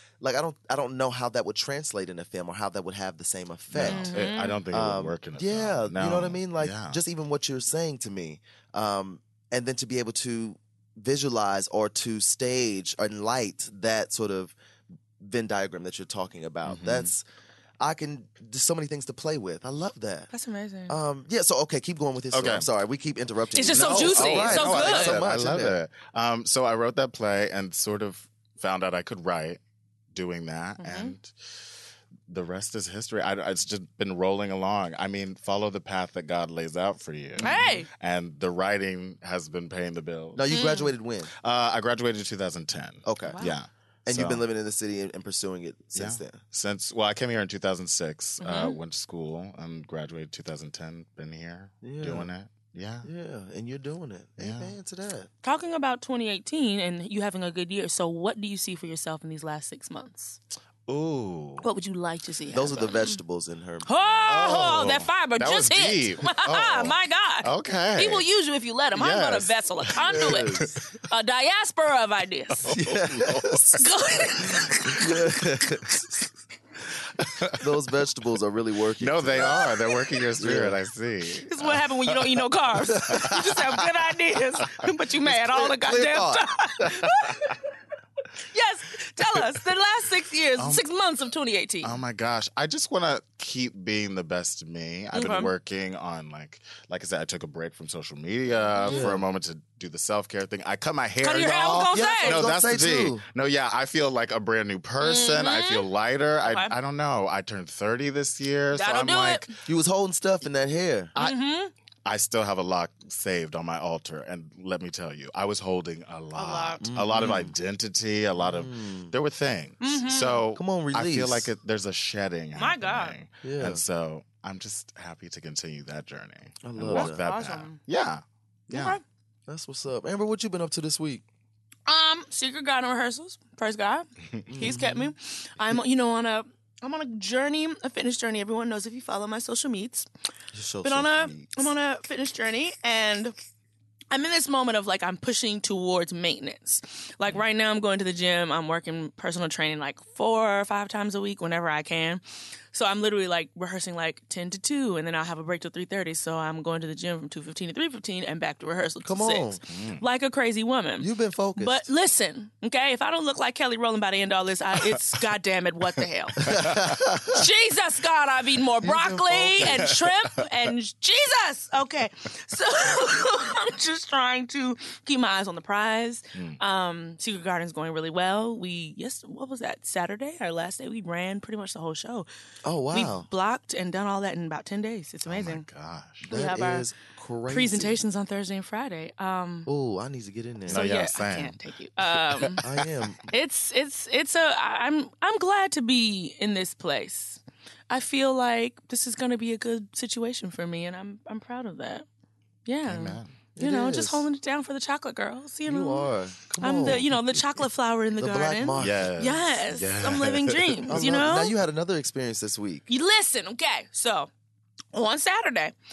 like I don't I don't know how that would translate in a film or how that would have the same effect. it- I don't think it would Um, work in a yeah, film. you know what I No. mean. Like Yeah. just even what you're saying to me, um, and then to be able to visualize or to stage and light that sort of Venn diagram that you're talking about. Mm-hmm. That's I can there's so many things to play with. I love that. That's amazing. Um, yeah. So okay, keep going with this. story. Okay. I'm sorry, we keep interrupting. It's you. just so juicy. all It's so No, I good. like so it. much I in love there. it. Um, so I wrote that play and sort of found out I could write doing that, Mm-hmm. and the rest is history. I, it's just been rolling along. I mean, follow the path that God lays out for you. Hey. and the writing has been paying the bills. Now Mm. you Oh, graduated when? uh, I graduated in 2010. Okay. Yeah. And you've So- been living in the city and, and pursuing it since then. Since well, I came here in 2006. Mm-hmm. Uh, went to school and graduated 2010. Been here Yeah. doing it. Yeah. Yeah, and you're doing it. Yeah. Amen to that. Talking about 2018 and you having a good year. So, what do you see for yourself in these last six months? Ooh. What would you like to see? Those are happen? the vegetables in her. Oh, Oh, that fiber that just was hit. Ah, deep. Oh. My God. Okay. He will use you if you let him. I'm but a Yes. vessel, a conduit, a diaspora of Oh, ideas. Those vegetables are really working. No, they are. They're working your spirit. I see. This is what happened when you don't eat no carbs. you just have good ideas, but you mad all the Clear goddamn thought. time. Yes, tell us the last six years, Um, six months of 2018. Oh my gosh. I just want to keep being the best me. I've Okay. been working on like like I said I took a break from social media for a moment to do the self-care thing. I cut my hair. Cut Mm. your hair, I y'all. was gonna Yeah, that's say. what I No, was gonna that's the say, D. too. No, yeah, I feel like a brand new person. I feel lighter. Mm-hmm. Okay. I I don't know. I turned 30 this year, so That'll I'm do like it. You was holding stuff in that hair. Mm-hmm. I still have a lot saved on my altar, and let me tell you, I was holding a lot, a lot, of Mm. identity, a lot of there were things. So Come on, I feel release. like it, there's a shedding. Mm-hmm. My God. happening. Yeah. and so I'm just happy to continue that journey I and love walk that. that path. Awesome. Yeah, yeah. Okay. That's what's up. Amber, what you been up to this week? Um, secret God in rehearsals. Praise God, He's kept me. I'm, you know, on a I'm on a journey, a fitness journey. Everyone knows if you follow my social meets. But on a I'm on a fitness journey and I'm in this moment of like I'm pushing towards maintenance. Like right now I'm going to the gym, I'm working personal training like four or five times a week whenever I can. So I'm literally like rehearsing like 10 to 2 and then I'll have a break till 3:30. So I'm going to the gym from 2:15 to 3:15 and back to rehearsal till Come on. Mm. 6. Like a crazy woman. You've been focused. But listen, okay, if I don't look like Kelly Rowland by the end of all this, I, it's goddamn it, what the hell? Jesus, God, I've eaten more broccoli and shrimp and Jesus. Okay, so I'm just trying to keep my eyes on the prize. Hmm. Um, Secret Garden's going really well. We yes, what was that Saturday? Our last day, we ran pretty much the whole show. Oh, wow. We've blocked and done all that in about 10 days. It's amazing. Gosh. we That have our is crazy. Presentations on Thursday and Friday. Um, Oh, I need to get in there. so No, y'all yeah, I sang. can't take you. Um, I am. it's it's it's a I- I'm I'm glad to be in this place. I feel like this is going to be a good situation for me, and I'm I'm proud of that. Yeah, you It know, is. just holding it down for the chocolate girls. You, You know, are. Come I'm on. the you know the chocolate flower in the, the garden. black market. Yes. Yes, I'm Yes. living dreams. you know, Now you had another experience this week. you listen, okay? So on Saturday,